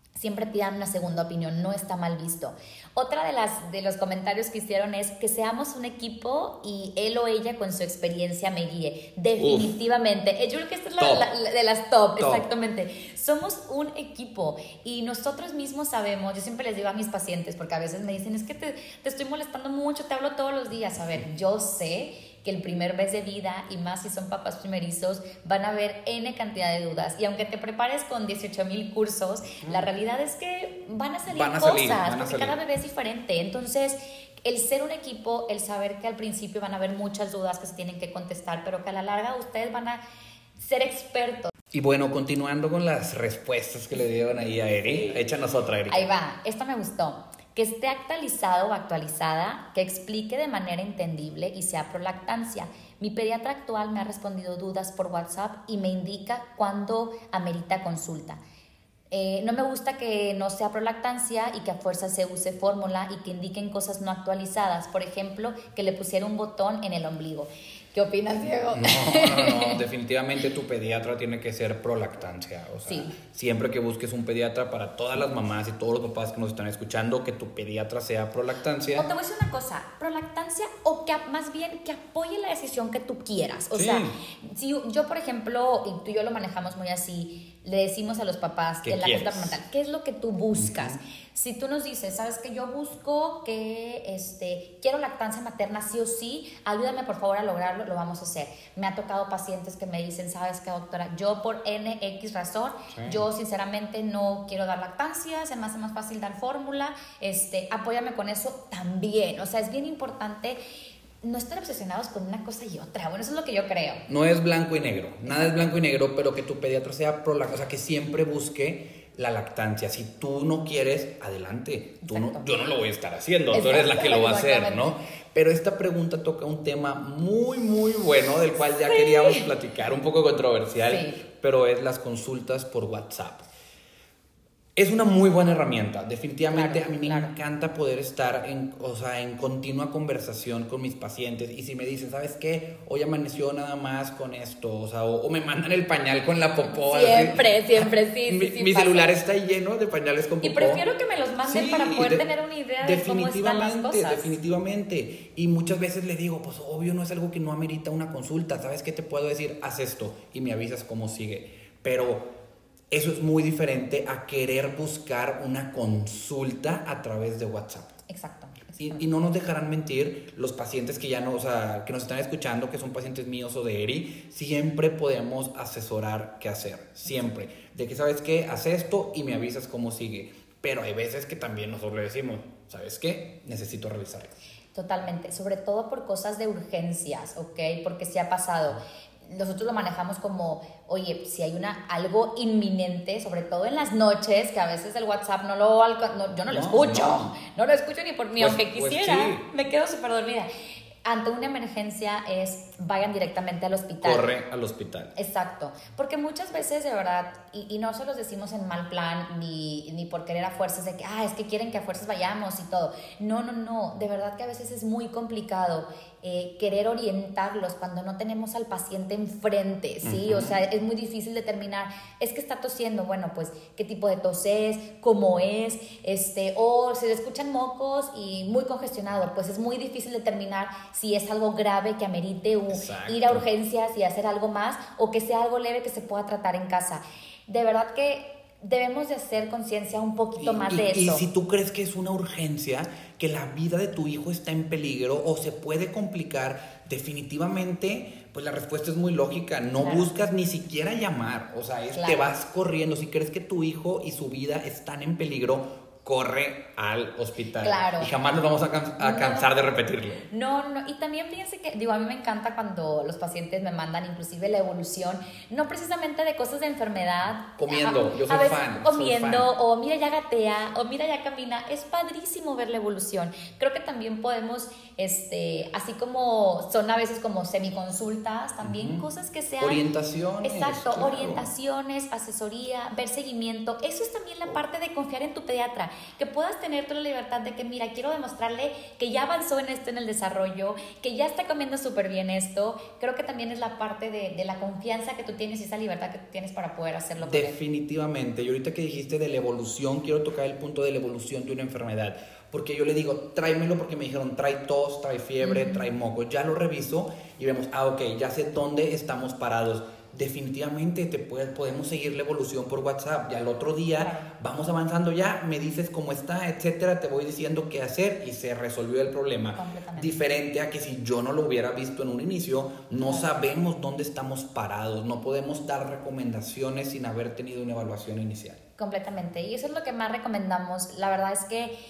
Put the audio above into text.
siempre pidan una segunda opinión, no está mal visto. Otra de, las, de los comentarios que hicieron es que seamos un equipo y él o ella con su experiencia me guíe. Definitivamente. Eh, yo creo que esta es la, de las top, exactamente. Somos un equipo y nosotros mismos sabemos, yo siempre les digo a mis pacientes, porque a veces me dicen, es que te, te estoy molestando mucho, te hablo todos los días. A ver, yo sé que el primer mes de vida, y más si son papás primerizos, van a haber N cantidad de dudas. Y aunque te prepares con 18 mil cursos, la realidad es que van a salir cosas, porque cada bebé es diferente. Entonces, el ser un equipo, el saber que al principio van a haber muchas dudas que se tienen que contestar, pero que a la larga ustedes van a ser expertos. Y bueno, continuando con las respuestas que le dieron ahí a Eri, échanos otra, Eri. Ahí va, esta me gustó que esté actualizado o actualizada, que explique de manera entendible y sea prolactancia. Mi pediatra actual me ha respondido dudas por WhatsApp y me indica cuándo amerita consulta. Eh, no me gusta que no sea prolactancia y que a fuerza se use fórmula y que indiquen cosas no actualizadas. Por ejemplo, que le pusiera un botón en el ombligo. ¿Qué opinas, Diego? No, no, no, definitivamente tu pediatra tiene que ser prolactancia. O sea, sí. siempre que busques un pediatra para todas las mamás y todos los papás que nos están escuchando, que tu pediatra sea prolactancia. O te voy a decir una cosa, prolactancia o que más bien que apoye la decisión que tú quieras. O sea, si yo, por ejemplo, y tú y yo lo manejamos muy así, le decimos a los papás en la mental, ¿qué es lo que tú buscas? Si tú nos dices, sabes que yo busco que este, quiero lactancia materna sí o sí, ayúdame por favor a lograrlo, lo vamos a hacer. Me ha tocado pacientes que me dicen, sabes que doctora, yo por NX razón, yo sinceramente no quiero dar lactancia, se me hace más fácil dar fórmula, este, apóyame con eso también. O sea, es bien importante no estar obsesionados con una cosa y otra. Bueno, eso es lo que yo creo. No es blanco y negro, nada es blanco y negro, pero que tu pediatra sea pro, o sea, que siempre busque la lactancia. Si tú no quieres, adelante. Tú no, yo no lo voy a estar haciendo, tú eres la que lo va a hacer, ¿no? Pero esta pregunta toca un tema muy, muy bueno, del cual ya queríamos platicar, un poco controversial, pero es las consultas por WhatsApp. Es una muy buena herramienta. Definitivamente a mí me encanta poder estar en, o sea, en continua conversación con mis pacientes. Y si me dicen, ¿sabes qué? Hoy amaneció nada más con esto. O sea, o, me mandan el pañal con la popó. Siempre, siempre, sí. mi, celular está lleno de pañales con popó. Y prefiero que me los manden para poder tener una idea de cómo están las cosas. Definitivamente. Y muchas veces le digo, pues obvio no es algo que no amerita una consulta. ¿Sabes qué te puedo decir? Haz esto y me avisas cómo sigue. Pero eso es muy diferente a querer buscar una consulta a través de WhatsApp. Exacto. Y, no nos dejarán mentir los pacientes que ya no, o sea, que nos están escuchando, que son pacientes míos o de ERI, siempre podemos asesorar qué hacer, siempre. De que, ¿sabes qué? Haz esto y me avisas cómo sigue. Pero hay veces que también nosotros le decimos, ¿sabes qué? Necesito revisar. Totalmente, sobre todo por cosas de urgencias, ¿ok? Porque se ha pasado nosotros lo manejamos como, oye, si hay una, algo inminente, sobre todo en las noches, que a veces el WhatsApp no lo, yo no lo escucho, no. lo escucho ni por mí, pues, aunque pues quisiera, me quedo súper dormida ante una emergencia es vayan directamente al hospital. Corre al hospital. Exacto. Porque muchas veces, de verdad, y, no se los decimos en mal plan, ni, ni por querer a fuerzas de que, ah, es que quieren que a fuerzas vayamos y todo. No, no, no. De verdad que a veces es muy complicado. Eh, querer orientarlos cuando no tenemos al paciente enfrente, ¿sí? O sea, es muy difícil determinar, es que está tosiendo, bueno, pues qué tipo de tos es, cómo es, este, o se le escuchan mocos y muy congestionado, pues es muy difícil determinar si es algo grave que amerite ir a urgencias y hacer algo más o que sea algo leve que se pueda tratar en casa. De verdad que debemos de hacer conciencia un poquito más de eso. Y si tú crees que es una urgencia, que la vida de tu hijo está en peligro o se puede complicar, definitivamente, pues la respuesta es muy lógica. No buscas ni siquiera llamar, o sea, te vas corriendo. Si crees que tu hijo y su vida están en peligro, corre al hospital. Claro. Y jamás nos vamos a, cansar de repetirlo. No, no, y también fíjense que, digo, a mí me encanta cuando los pacientes me mandan inclusive la evolución, no precisamente de cosas de enfermedad. Comiendo, yo soy fan. Comiendo, o mira ya gatea, o mira ya camina. Es padrísimo ver la evolución. Creo que también podemos, este, así como son a veces como semiconsultas, también cosas que sean... Orientaciones. Exacto, orientaciones, asesoría, ver seguimiento. Eso es también la parte de confiar en tu pediatra que puedas tener toda la libertad de que, mira, quiero demostrarle que ya avanzó en esto en el desarrollo, que ya está comiendo súper bien esto. Creo que también es la parte de, de, la confianza que tú tienes y esa libertad que tú tienes para poder hacerlo. Definitivamente. Y ahorita que dijiste de la evolución, quiero tocar el punto de la evolución de una enfermedad. Porque yo le digo, tráemelo porque me dijeron, trae tos, trae fiebre, trae moco. Ya lo reviso y vemos, ah, ok, ya sé dónde estamos parados definitivamente te podemos seguir la evolución por WhatsApp. Y al otro día vamos avanzando ya, me dices cómo está, etcétera, te voy diciendo qué hacer y se resolvió el problema. Diferente a que si yo no lo hubiera visto en un inicio, no sabemos dónde estamos parados, no podemos dar recomendaciones sin haber tenido una evaluación inicial. Completamente. Y eso es lo que más recomendamos. La verdad es que